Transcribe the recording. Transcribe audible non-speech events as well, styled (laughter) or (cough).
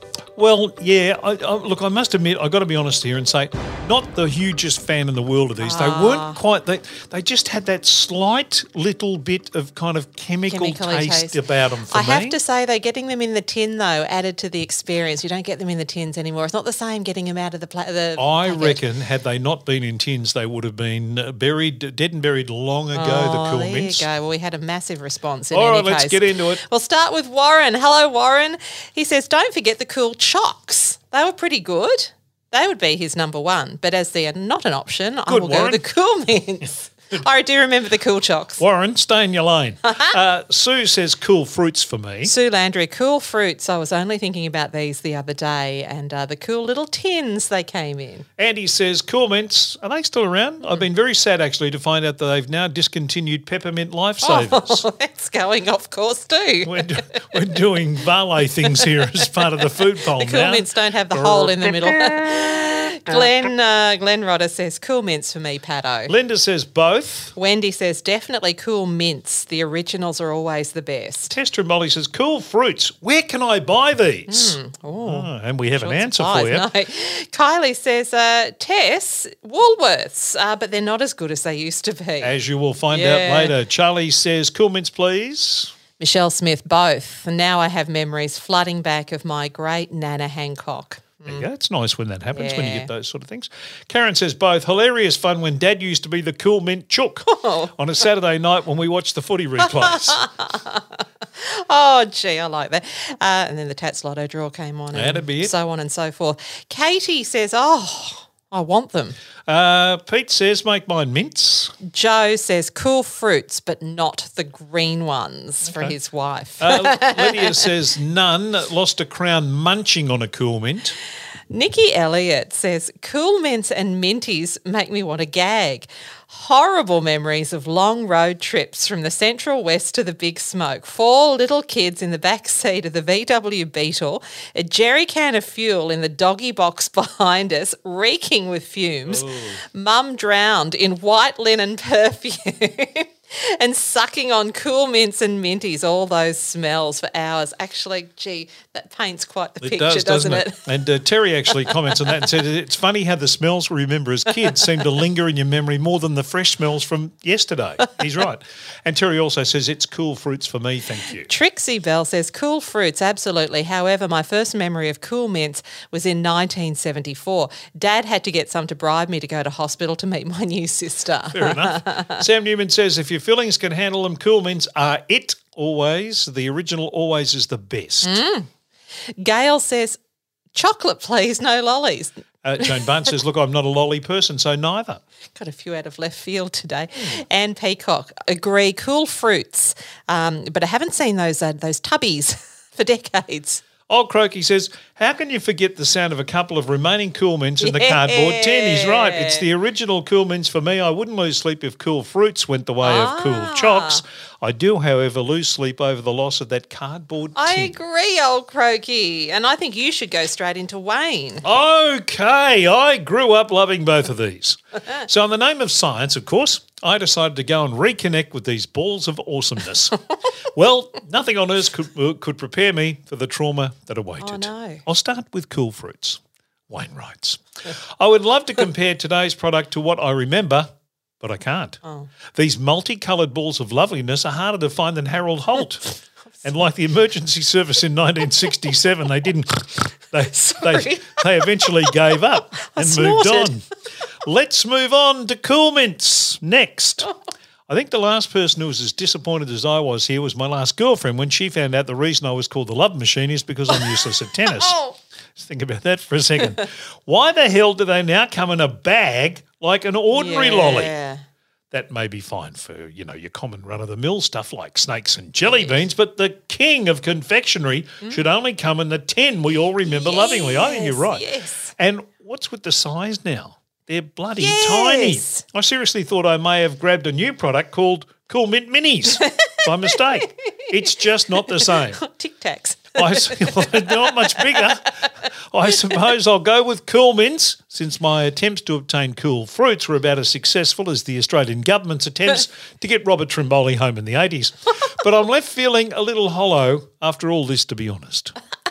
Well, yeah. I, I, look, I must admit, I got to be honest here and say, not the hugest fan in the world of these. They Ah. weren't quite. They they just had that slight little bit of kind of chemical taste, taste. about them for me. I me. have to say, though, getting them in the tin, though, added to the experience. You don't get them in the tins anymore. It's not the same getting them out of the, pla- the I packet. reckon, had they not been in tins, they would have been uh, buried, dead and buried long ago. Oh, the cool there mints. you go. Well, we had a massive response in All any right, let's case. get into it. We'll start with Warren. Hello, Warren. He says, don't forget the cool chocks. They were pretty good. They would be his number one. But as they are not an option, I Good, will go with the cool mints. (laughs) I do remember the cool chocks. Warren, stay in your lane. (laughs) uh, Sue says cool fruits for me. Sue Landry, cool fruits. I was only thinking about these the other day and uh, the cool little tins they came in. Andy says cool mints. Are they still around? I've been very sad actually to find out that they've now discontinued peppermint lifesavers. Oh, (laughs) that's going off course too. We're, do- we're doing valet things here as part of the food (laughs) poll The cool now. mints don't have the hole in the middle. Glenn uh, Glenn Rodder says cool mints for me, Pato. Linda says both. Wendy says definitely cool mints. The originals are always the best. Tester Molly says cool fruits. Where can I buy these? Oh, and we have an answer for you. No. Kylie says uh, Tess Woolworths, uh, but they're not as good as they used to be. As you will find Yeah. out later. Charlie says cool mints, please. Michelle Smith, both. And now I have memories flooding back of my great Nana Hancock. You go. It's nice when that happens, when you get those sort of things. Karen says both. Hilarious fun when Dad used to be the cool mint chook on a Saturday night when we watched the footy replays. (laughs) Oh, gee, I like that. Uh, and then the Tats Lotto draw came on. That'd and be it. So on and so forth. Katie says, oh, I want them. uh, Pete says make mine mints. Joe says, cool fruits, but not the green ones for his wife. Uh, (laughs) Lydia says none. Lost a crown munching on a cool mint. Nikki Elliott says, cool mints and minties make me want to gag. Horrible memories of long road trips from the Central West to the Big Smoke. Four little kids in the back seat of the VW Beetle, a jerry can of fuel in the doggy box (laughs) behind us, reeking with fumes. Mum drowned in white linen perfume. (laughs) (laughs) and sucking on cool mints and minties, all those smells for hours. Actually, gee, that paints quite the It picture, does, doesn't, doesn't it? And uh, Terry actually comments on that and said it's funny how the smells we remember as kids seem to linger in your memory more than the fresh smells from yesterday. He's right. And Terry also says it's cool fruits for me, thank you. Trixie Bell says cool fruits, absolutely. However, my first memory of cool mints was in 1974. Dad had to get some to bribe me to go to hospital to meet my new sister. Fair enough. (laughs) Sam Newman says if your fillings can handle them, cool mints are it always. The original always is the best. Mm. Gail says chocolate, please, no lollies. Uh, Jane Barnes says, look, I'm not a lolly person, so neither. Got a few out of left field today. Anne Peacock, agree, cool fruits, um, but I haven't seen those uh, those tubbies (laughs) for decades. Old Croaky says, How can you forget the sound of a couple of remaining Cool Mints in the cardboard tin? He's right. It's the original Cool Mints for me. I wouldn't lose sleep if Cool Fruits went the way of Cool ah. Chocks. I do, however, lose sleep over the loss of that cardboard I tin. agree, old croaky, and I think you should go straight into Wayne. Okay, I grew up loving both of these. (laughs) so, in the name of science, of course, I decided to go and reconnect with these balls of awesomeness. (laughs) well, nothing on earth could, uh, could prepare me for the trauma that awaited. Oh, no. I'll start with cool fruits. Wayne writes, I would love to compare today's product to what I remember, but I can't. Oh. These multicoloured balls of loveliness are harder to find than Harold Holt. (laughs) and like the emergency service in 1967, they didn't. (laughs) They, they, they eventually gave up (laughs) and moved on. Let's move on to Cool Mints next. I think the last person who was as disappointed as I was here was my last girlfriend when she found out the reason I was called the love machine is because I'm useless at tennis. Oh. Just think about that for a second. Why the hell do they now come in a bag like an ordinary lolly? That may be fine for, you know, your common run of the mill stuff like snakes and jelly beans, but the king of confectionery mm. should only come in the tin we all remember lovingly. I think you're right. yes. And what's with the size now? They're bloody Yes. tiny. I seriously thought I may have grabbed a new product called Cool Mint Minis by mistake. (laughs) It's just not the same. (laughs) Tic Tacs. (laughs) I see, well, they're not much bigger. I suppose I'll go with cool mints since my attempts to obtain cool fruits were about as successful as the Australian government's attempts (laughs) to get Robert Trimboli home in the 80s. But I'm left feeling a little hollow after all this, to be honest.